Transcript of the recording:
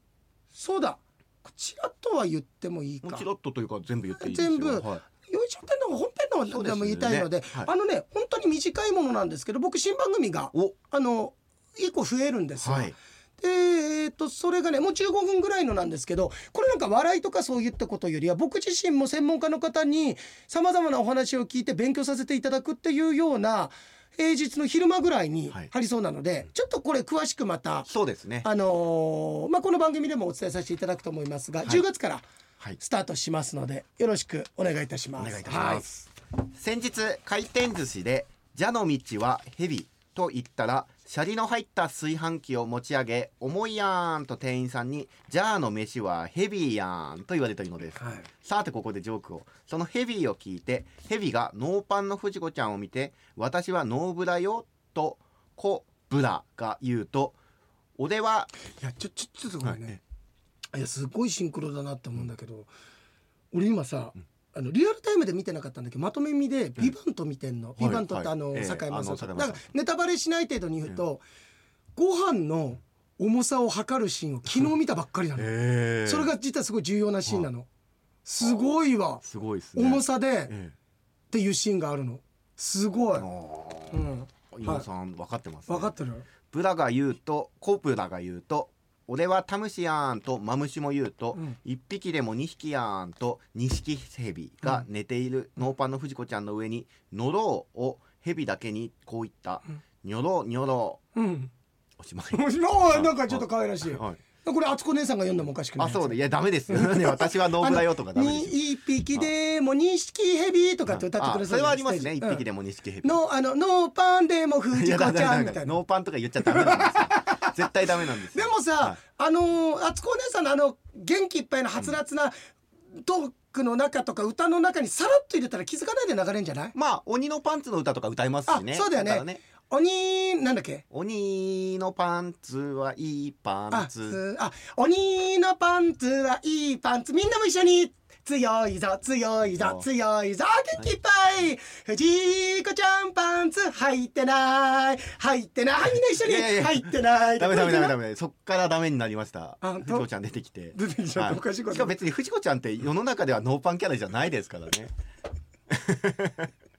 そうだこちらとは言ってもいいもうかチラッとというか全部言っていいです全よ。部はいよいしょってのが本編の方でも言いたいのでそうですよねあのね本当に短いものなんですけど僕新番組がお、あの一個増えるんですよ、はい。でえー、とそれがねもう15分ぐらいのなんですけどこれなんか笑いとかそういったことよりは僕自身も専門家の方にさまざまなお話を聞いて勉強させていただくっていうような平日の昼間ぐらいにはいありそうなので、ちょっとこれ詳しくまた、そうですね。あのーまあ、この番組でもお伝えさせていただくと思いますが、い10月からはい。スタートしますのでよろしくお願いいたしおます。願いいたします。先日回転寿司で「蛇の道は蛇」と言ったらシャリの入った炊飯器を持ち上げ「重いやーん」と店員さんに「じゃあの飯はヘビーやーん」と言われているのですはいはいさてここでジョークをそのヘビーを聞いてヘビがノーパンの藤子ちゃんを見て「私はノーブラよ」と「コブラ」が言うと「俺はいやちょちょちょっとごめんね、い、やすごいシンクロだなって思うんだけど俺今さ、あのリアルタイムで見てなかったんだけどまとめ見で「ビバント見てんの「いビバントってはいあの、ええ坂井正あ人の坂井雅な人んかネタバレしない程度に言うと、ご飯の重さを測るシーンを昨日見たばっかりなの、それが実はすごい重要なシーンなの、すごいわ、すごいですね」重さで、っえていうシーンがあるのすごい、うえあん、ー飯尾さん分かってますね分かってるブラが言うとコブラが言うと「俺はタムシやん」とマムシも言うとうん「一、匹でも二匹やん」とニシキヘビが寝ているノーパンの藤子ちゃんの上に「ノロう」をヘビだけにこう言ったうん「ニョロニョロうん。おしま いもうなんかちょっと可愛らしいはいこれ敦子姉さんが読んでもおかしくないあやつそうねいやダメですよ、 ね、私はノーブラよとかダメですよ。に一匹でも二匹ヘビとかって歌ってくださあそるれはありますねス一テージ匹でうんも二匹ヘビ。のあのノーパンでもい藤や子だちだゃだんみただいなノーパンとか言っちゃダメなんですよ絶対ダメなんですでよもはさいあの敦子お姉さんのあの元気いっぱいのはつらつなトークの中とか歌の中にさらっと入れたら気づかないで流れるんじゃないまあ鬼のパンツの歌とか歌いますしねあそうだよねからね鬼なんだっけ鬼のパンツはいいパあンツ。つあ鬼のパンツはいいパンツみんなも一緒に強いぞ強いぞ強いぞ元気いっぱい藤子ちゃんパンツ入ってない入ってないみんな一緒にいやいや入ってないダメダメダメメダメ。そっからダメになりました。あ藤子ちゃん出てきて。出てきちゃったはいおかしいことしかも別に藤子ちゃんって世の中ではノーパンキャラじゃないですか らね。